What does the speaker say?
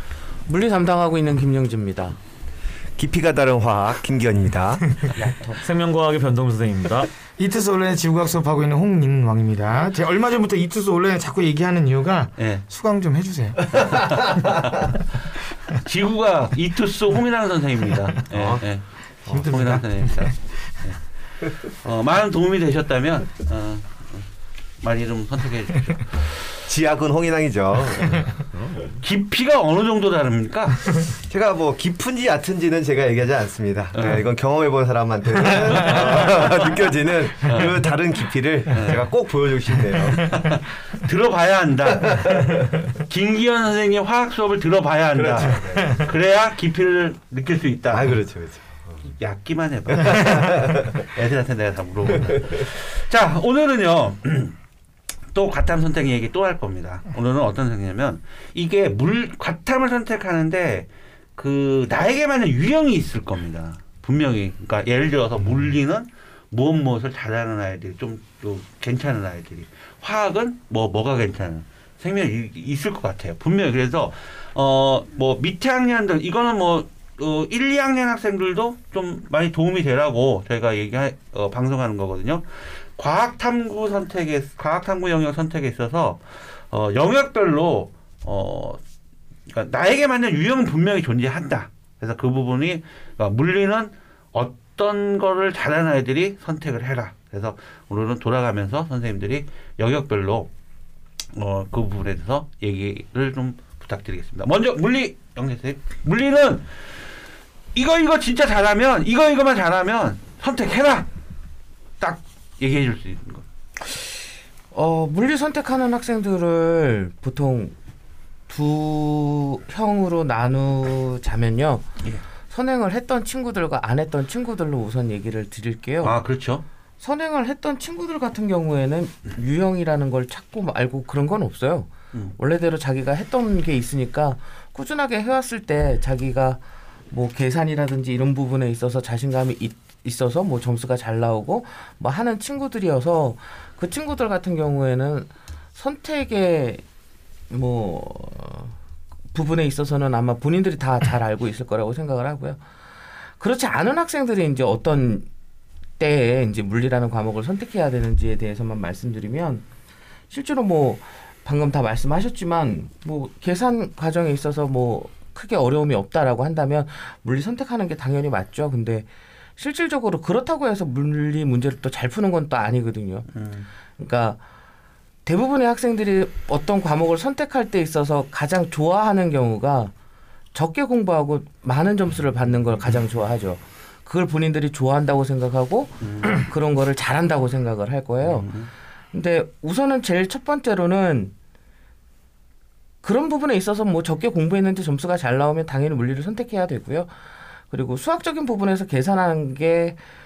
물리 담당하고 있는 김영주입니다. 깊이가 다른 화학 김기현입니다. 생명과학의 변동 선생입니다. 이투스 온라인 지구과학 수업하고 있는 홍민왕입니다. 제가 얼마 전부터 이투스 온라인 자꾸 얘기하는 이유가 예. 수강 좀 해주세요. 지구가 이투스 홍인환 선생입니다. 예, 예. 어, 힘듭니다. 홍인환 선생입니다. 예. 어, 많은 도움이 되셨다면 어, 어, 많이 좀 선택해 주십시오. 지약은 홍인왕이죠. 깊이가 어느 정도 다릅니까? 제가 뭐 깊은지 얕은지는 제가 얘기하지 않습니다. 어. 네, 이건 경험해본 사람한테는 어, 느껴지는 그 다른 깊이를 제가 꼭 보여주고 싶네요. 들어봐야 한다. 김기현 선생님 화학 수업을 들어봐야 한다. 그래야 깊이를 느낄 수 있다. 아 그렇죠, 그렇죠. 얕기만 해봐. 애들한테 내가 다 물어본다. 자, 오늘은요. 또 과탐 선택 얘기 또 할 겁니다. 오늘은 어떤 선택이냐면 이게 물 과탐을 선택하는데 그 나에게 맞는 유형이 있을 겁니다. 분명히. 그러니까 예를 들어서 물리는 무엇 무엇을 잘하는 아이들이 좀, 좀 괜찮은 아이들이 화학은 뭐 뭐가 괜찮은 생명이 있을 것 같아요. 분명히 그래서 어 뭐 밑에 학년들 이거는 뭐 어, 1, 2학년 학생들도 좀 많이 도움이 되라고 저희가 얘기 어, 방송하는 거거든요. 과학 탐구 선택에 과학 탐구 영역 선택에 있어서 어, 영역별로 어 그러니까 나에게 맞는 유형은 분명히 존재한다. 그래서 그 부분이 그러니까 물리는 어떤 거를 잘하는 아이들이 선택을 해라. 그래서 오늘은 돌아가면서 선생님들이 영역별로 어, 그 부분에 대해서 얘기를 좀 부탁드리겠습니다. 먼저 물리 영재 선생님. 물리는 이거 이거 진짜 잘하면 이거 이거만 잘하면 선택해라. 딱 얘기해 줄 수 있는 거. 어, 물리 선택하는 학생들을 보통 두 형으로 나누자면요. 예. 선행을 했던 친구들과 안 했던 친구들로 우선 얘기를 드릴게요. 아 그렇죠. 선행을 했던 친구들 같은 경우에는 유형이라는 걸 찾고 알고 그런 건 없어요. 음. 원래대로 자기가 했던 게 있으니까 꾸준하게 해왔을 때 자기가 뭐 계산이라든지 이런 부분에 있어서 자신감이 있, 있어서 뭐 점수가 잘 나오고 뭐 하는 친구들이어서 그 친구들 같은 경우에는 선택의 뭐 부분에 있어서는 아마 본인들이 다 잘 알고 있을 거라고 생각을 하고요. 그렇지 않은 학생들이 이제 어떤 때에 이제 물리라는 과목을 선택해야 되는지에 대해서만 말씀드리면 실제로 뭐 방금 다 말씀하셨지만 뭐 계산 과정에 있어서 뭐 크게 어려움이 없다라고 한다면 물리 선택하는 게 당연히 맞죠. 근데 실질적으로 그렇다고 해서 물리 문제를 또 잘 푸는 건 또 아니거든요. 음. 그러니까 대부분의 학생들이 어떤 과목을 선택할 때 있어서 가장 좋아하는 경우가 적게 공부하고 많은 점수를 받는 걸 가장 좋아하죠. 그걸 본인들이 좋아한다고 생각하고 음. 그런 거를 잘한다고 생각을 할 거예요. 음. 근데 우선은 제일 첫 번째로는 그런 부분에 있어서 뭐 적게 공부했는데 점수가 잘 나오면 당연히 물리를 선택해야 되고요. 그리고 수학적인 부분에서 계산하는 게